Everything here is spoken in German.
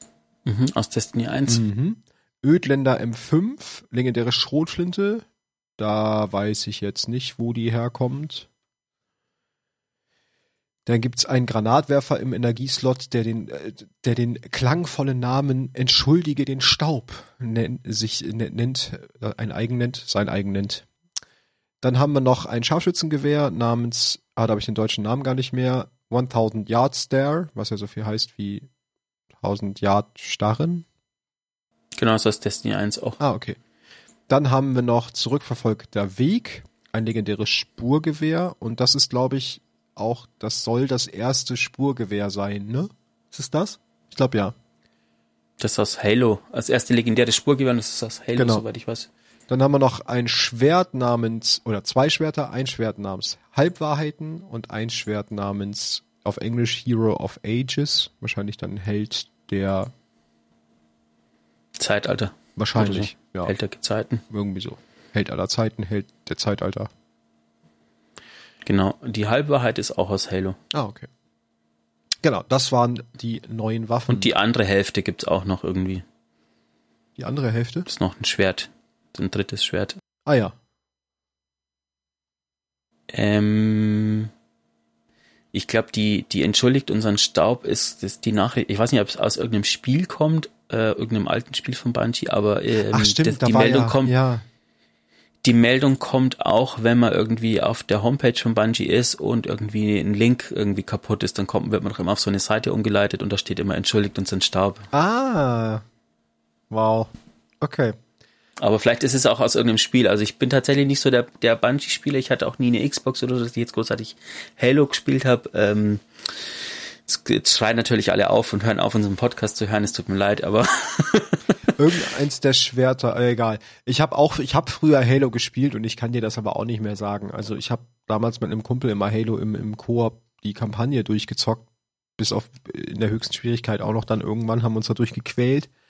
Mhm, aus Destiny 1. Mhm. Ödländer M5, legendäre Schrotflinte. Da weiß ich jetzt nicht, wo die herkommt. Dann gibt's einen Granatwerfer im Energieslot, der den, äh, der den klangvollen Namen Entschuldige den Staub nennt, sich nennt, äh, ein eigen nennt, sein eigen nennt. Dann haben wir noch ein Scharfschützengewehr namens, ah, da habe ich den deutschen Namen gar nicht mehr, 1000 Yard Stare, was ja so viel heißt wie 1000 Yard Starren. Genau, das ist Destiny 1 auch. Ah, okay. Dann haben wir noch Zurückverfolgter Weg, ein legendäres Spurgewehr und das ist, glaube ich, auch, das soll das erste Spurgewehr sein, ne? Ist es das? Ich glaube ja. Das ist aus Halo. Als erste legendäre Spurgewehr, das ist aus Halo, Genau. soweit ich weiß. Dann haben wir noch ein Schwert namens, oder zwei Schwerter, ein Schwert namens Halbwahrheiten und ein Schwert namens auf Englisch Hero of Ages. Wahrscheinlich dann Held der, Zeitalter. wahrscheinlich, ja, Held der Gezeiten. irgendwie so. Held aller Zeiten, Held der Zeitalter. Genau. Die Halbwahrheit ist auch aus Halo. Ah, okay. Genau, das waren die neuen Waffen. Und die andere Hälfte gibt's auch noch irgendwie. die andere Hälfte? Ist noch ein Schwert. Ein drittes Schwert. Ah ja. Ähm, ich glaube, die, die entschuldigt unseren Staub ist, ist die Nachricht. Ich weiß nicht, ob es aus irgendeinem Spiel kommt, äh, irgendeinem alten Spiel von Bungie, aber ähm, Ach stimmt, das, da die Meldung ja, kommt. ja. Die Meldung kommt auch, wenn man irgendwie auf der Homepage von Bungie ist und irgendwie ein Link irgendwie kaputt ist, dann kommt, wird man doch immer auf so eine Seite umgeleitet und da steht immer entschuldigt unseren Staub. Ah. Wow. Okay. Aber vielleicht ist es auch aus irgendeinem Spiel. Also ich bin tatsächlich nicht so der, der Bungie-Spieler. Ich hatte auch nie eine Xbox oder so, dass ich jetzt großartig Halo gespielt habe. Ähm, jetzt, schreien natürlich alle auf und hören auf, unseren Podcast zu hören. Es tut mir leid, aber Irgendeins der Schwerter, äh, egal. Ich habe auch, ich habe früher Halo gespielt und ich kann dir das aber auch nicht mehr sagen. Also ich habe damals mit einem Kumpel immer Halo im, im Koop die Kampagne durchgezockt, bis auf in der höchsten Schwierigkeit auch noch dann irgendwann haben wir uns da durchgequält.